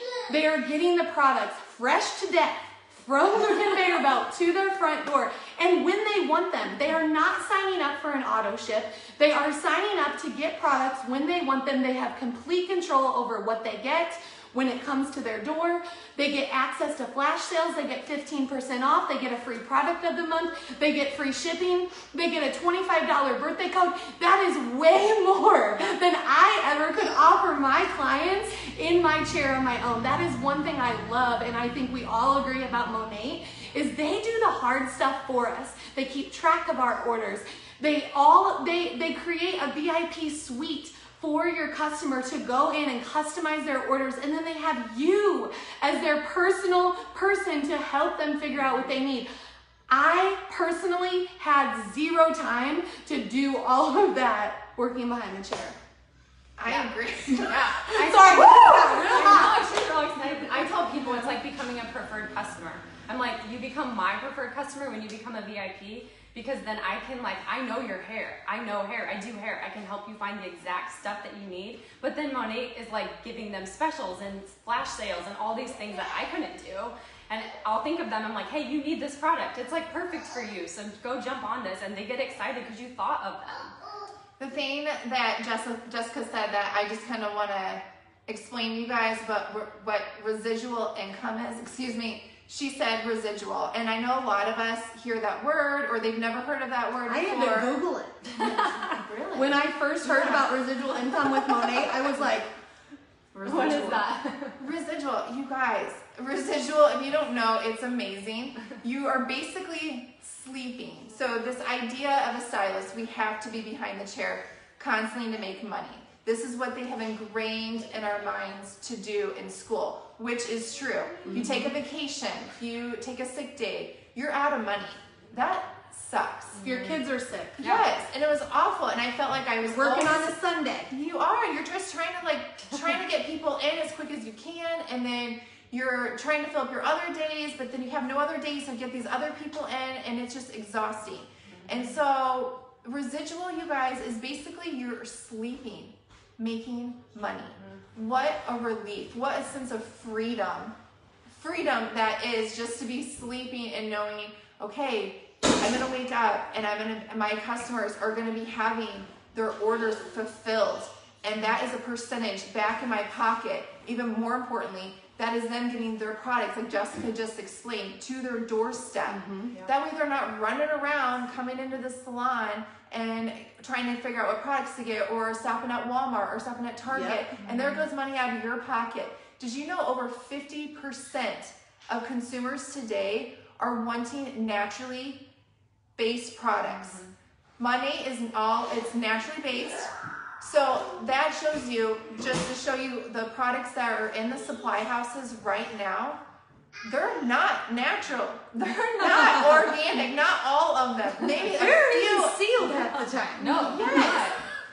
they are getting the products fresh to death, from the conveyor belt to their front door. And when they want them, they are not signing up for an auto ship. They are signing up to get products when they want them. They have complete control over what they get when it comes to their door. They get access to flash sales. They get 15% off. They get a free product of the month. They get free shipping. They get a $25 birthday code. That is way more than I ever could offer my clients in my chair on my own. That is one thing I love, and I think we all agree about Monat, is they do the hard stuff for us. They keep track of our orders. They all they they create a VIP suite for your customer to go in and customize their orders and then they have you as their personal person to help them figure out what they need. I personally had zero time to do all of that working behind the chair. I agree. Yeah. I Sorry, real hot. She's real excited. I tell people it's like becoming a preferred customer. I'm like, you become my preferred customer when you become a VIP because then I can like I know your hair. I know hair. I do hair. I can help you find the exact stuff that you need. But then Monat is like giving them specials and flash sales and all these things that I couldn't do. And I'll think of them. I'm like, hey, you need this product. It's like perfect for you. So go jump on this. And they get excited because you thought of them. The thing that Jessica, Jessica said that I just kind of want to explain to you guys what, what residual income is. Excuse me. She said residual. And I know a lot of us hear that word or they've never heard of that word I before. had to Google it. really? When I first heard Yeah. about residual income with Monat, I was like, residual. What is that? Residual, you guys, residual, if you don't know, it's amazing. You are basically sleeping. So, this idea of a stylist, we have to be behind the chair constantly to make money. This is what they have ingrained in our minds to do in school, which is true. If you take a mm-hmm. vacation, you take a sick day, you're out of money. That sucks. if your mm-hmm. kids are sick, Yes, and it was awful, and I felt like I was working always- on a Sunday. you are. You're just trying to like trying to get people in as quick as you can, and then you're trying to fill up your other days, but then you have no other days to get these other people in, and it's just exhausting. Mm-hmm. And so residual, you guys, is basically you're sleeping, making money. What a relief! What a sense of freedom. Freedom that is just to be sleeping and knowing, okay, I'm gonna wake up and I'm gonna my customers are gonna be having their orders fulfilled. And that is a percentage back in my pocket. Even more importantly, that is them getting their products, like Jessica just explained, to their doorstep. Mm-hmm. That way they're not running around coming into the salon and trying to figure out what products to get or stopping at Walmart or stopping at Target. Yep. And there goes money out of your pocket. Did you know over 50% of consumers today are wanting naturally based products? Mm-hmm. Monat is all it's naturally based. So that shows you just to show you the products that are in the supply houses right now. They're not natural. They're not organic. Not all of them. Maybe a They're even sealed half the time. No, Yes.